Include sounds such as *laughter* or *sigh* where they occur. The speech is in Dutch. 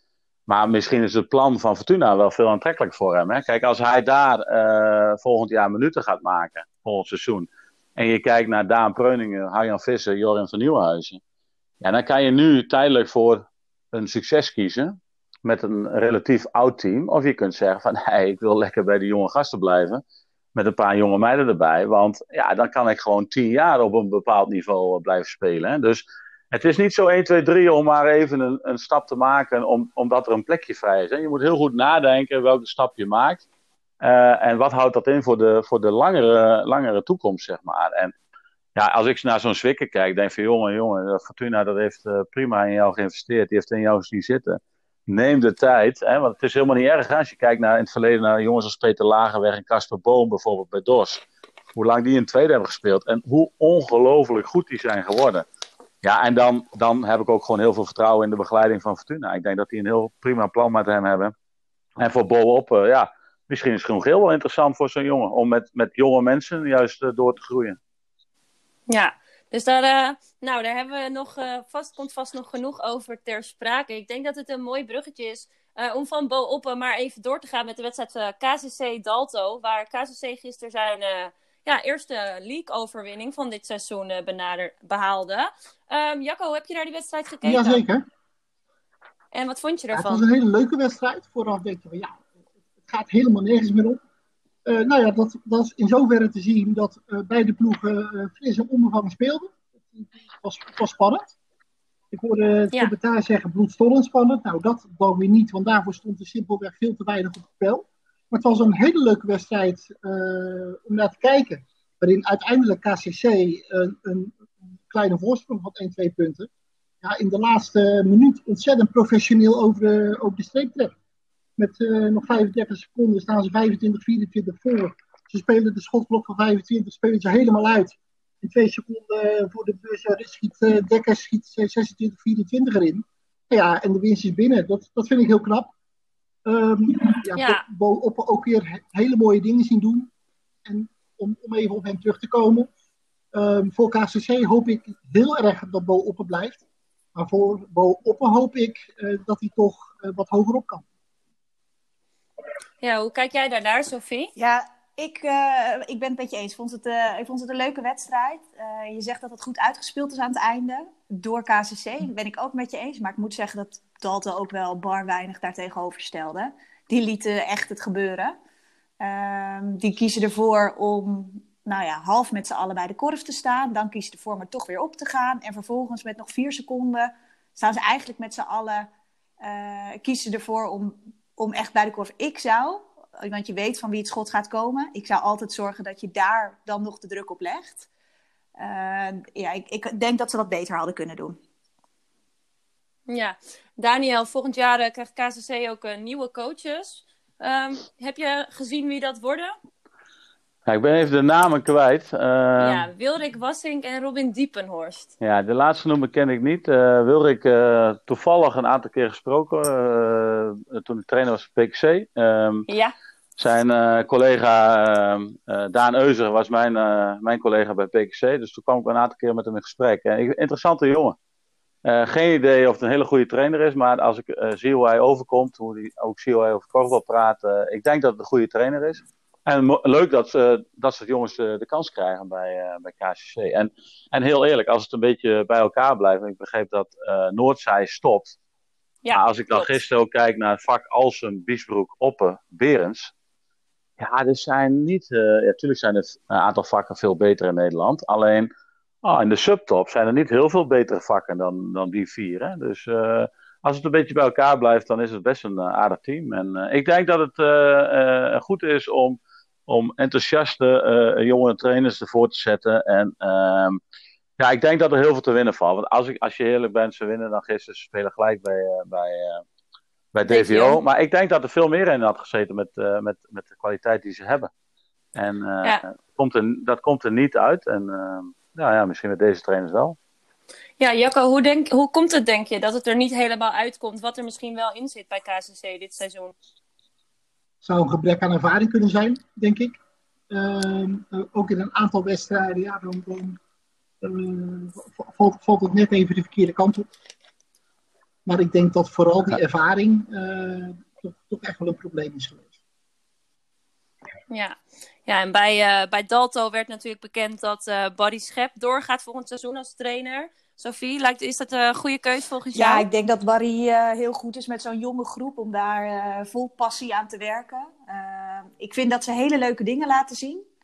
Maar misschien is het plan van Fortuna wel veel aantrekkelijk voor hem. Hè? Kijk, als hij daar uh, volgend jaar minuten gaat maken, volgend seizoen. En je kijkt naar Daan Preuningen, Harjan Visser, Jorin van Nieuwenhuizen. Ja, dan kan je nu tijdelijk voor een succes kiezen met een relatief oud team. Of je kunt zeggen van, *laughs* hey, ik wil lekker bij de jonge gasten blijven. Met een paar jonge meiden erbij. Want ja, dan kan ik gewoon tien jaar op een bepaald niveau blijven spelen. Hè? Dus het is niet zo 1, 2, 3 om maar even een, een stap te maken om, omdat er een plekje vrij is. Je moet heel goed nadenken welke stap je maakt. Uh, en wat houdt dat in voor de, voor de langere, langere toekomst, zeg maar. En ja, als ik naar zo'n Zwikker kijk, denk ik van jongen, jongen, Fortuna dat heeft uh, prima in jou geïnvesteerd. Die heeft in jou zien zitten neem de tijd. Hè, want het is helemaal niet erg als je kijkt naar in het verleden naar jongens als Peter Lagerweg en Casper Boom bijvoorbeeld bij DOS. Hoe lang die in tweede hebben gespeeld en hoe ongelooflijk goed die zijn geworden. Ja, en dan, dan heb ik ook gewoon heel veel vertrouwen in de begeleiding van Fortuna. Ik denk dat die een heel prima plan met hem hebben. En voor bovenop, uh, ja, misschien is Groen Geel wel interessant voor zo'n jongen. Om met, met jonge mensen juist uh, door te groeien. Ja, dus daar, uh, nou, daar hebben we nog, vast, komt vast nog genoeg over ter sprake. Ik denk dat het een mooi bruggetje is om van Bo Oppen maar even door te gaan met de wedstrijd KCC Dalto. Waar KCC gisteren zijn ja, eerste league-overwinning van dit seizoen benader, behaalde. Um, Jacco, heb je naar die wedstrijd gekeken? Jazeker. En wat vond je ervan? het was een hele leuke wedstrijd. Vooraf denk je van ja, het gaat helemaal nergens meer om. Uh, nou ja, dat, dat is in zoverre te zien dat uh, beide ploegen uh, fris en onbevangen speelden. Het was, was spannend. Ik hoorde het ja. commentaar zeggen bloedstollend spannend. Nou, dat wou weer niet, want daarvoor stond er simpelweg veel te weinig op het spel. Maar het was een hele leuke wedstrijd om naar te kijken. Waarin uiteindelijk KCC een, een kleine voorsprong had, 1, 2 punten. Ja, in de laatste minuut ontzettend professioneel over de, over de streep trekt. Met uh, nog 35 seconden staan ze 25, 24 voor. Ze spelen de schotklok van 25, spelen ze helemaal uit. In twee seconden voor de bus schiet Dekker schiet 26, 24 erin. Ja, en de winst is binnen. Dat, dat vind ik heel knap. Um, ja, ja. Bo op ook weer hele mooie dingen zien doen. En om, om even op hem terug te komen. Um, voor KCC hoop ik heel erg dat Bo Oppen blijft. Maar voor Bo Oppen hoop ik uh, dat hij toch uh, wat hoger op kan. Ja, hoe kijk jij daarnaar, Sophie? Ja, ik, uh, ik ben het met je eens. Ik vond het, uh, ik vond het een leuke wedstrijd. Uh, je zegt dat het goed uitgespeeld is aan het einde. Door KCC. Ben ik ook met je eens. Maar ik moet zeggen dat Dalton ook wel bar weinig daartegenover stelde. Die lieten echt het gebeuren. Ehm, die kiezen ervoor om nou ja, half met z'n allen bij de korf te staan. Dan kiest de vormer toch weer op te gaan. En vervolgens met nog vier seconden staan ze eigenlijk met z'n allen... Kiezen ervoor om, om echt bij de korf. Ik zou, want je weet van wie het schot gaat komen... ik zou altijd zorgen dat je daar dan nog de druk op legt. Uh, ja, ik, ik denk dat ze dat beter hadden kunnen doen. Ja, Daniel, volgend jaar uh, krijgt KCC ook uh, nieuwe coaches. Um, heb je gezien wie dat worden? Ja, ik ben even de namen kwijt. Uh, ja, Wilrik Wassink en Robin Diepenhorst. Ja, de laatste noemen ken ik niet. Uh, Wilrik uh, toevallig een aantal keer gesproken toen ik trainer was bij PKC. Um, ja. Zijn collega Daan Euzer was mijn, mijn collega bij PKC. Dus toen kwam ik een aantal keer met hem in gesprek. En interessante jongen. geen idee of het een hele goede trainer is, maar als ik zie hoe hij overkomt, hoe hij ook zie hoe hij over korfbal praat, ik denk dat het een goede trainer is. En leuk dat, ze, dat soort jongens de, de kans krijgen bij, uh, bij KCC. En, en heel eerlijk, als het een beetje bij elkaar blijft, en ik begreep dat uh, Noordzij stopt. Ja, maar als ik dan klopt. gisteren ook kijk naar het vak Alsem, Biesbroek, Oppen, Berens. Ja, er zijn niet. Uh, ja, natuurlijk zijn er een aantal vakken veel beter in Nederland. Alleen oh, in de subtop zijn er niet heel veel betere vakken dan, dan die vier. Hè? Dus als het een beetje bij elkaar blijft, dan is het best een aardig team. En ik denk dat het goed is om om enthousiaste uh, jonge trainers ervoor te zetten. En uh, ja, ik denk dat er heel veel te winnen valt. Want als, ik, als je eerlijk bent, ze winnen dan gisteren. Ze spelen gelijk bij, uh, bij, bij DVO. DVO. Maar ik denk dat er veel meer in had gezeten met, met, met de kwaliteit die ze hebben. En ja. komt er, dat komt er niet uit. En nou ja, misschien met deze trainers wel. Ja, Jacco, hoe, denk, hoe komt het, denk je, dat het er niet helemaal uitkomt wat er misschien wel in zit bij KCC dit seizoen? Zou een gebrek aan ervaring kunnen zijn, denk ik. Uh, ook in een aantal wedstrijden, ja, dan, dan uh, valt, valt, het net even de verkeerde kant op. Maar ik denk dat vooral die ervaring uh, toch, toch, echt wel een probleem is geweest. Ja, ja en bij, bij Dalto werd natuurlijk bekend dat Buddy Schep doorgaat volgend seizoen als trainer. Sophie, lijkt, is dat een goede keuze volgens jou? Ja, ik denk dat Barry uh, heel goed is met zo'n jonge groep om daar uh, vol passie aan te werken. Uh, ik vind dat ze hele leuke dingen laten zien.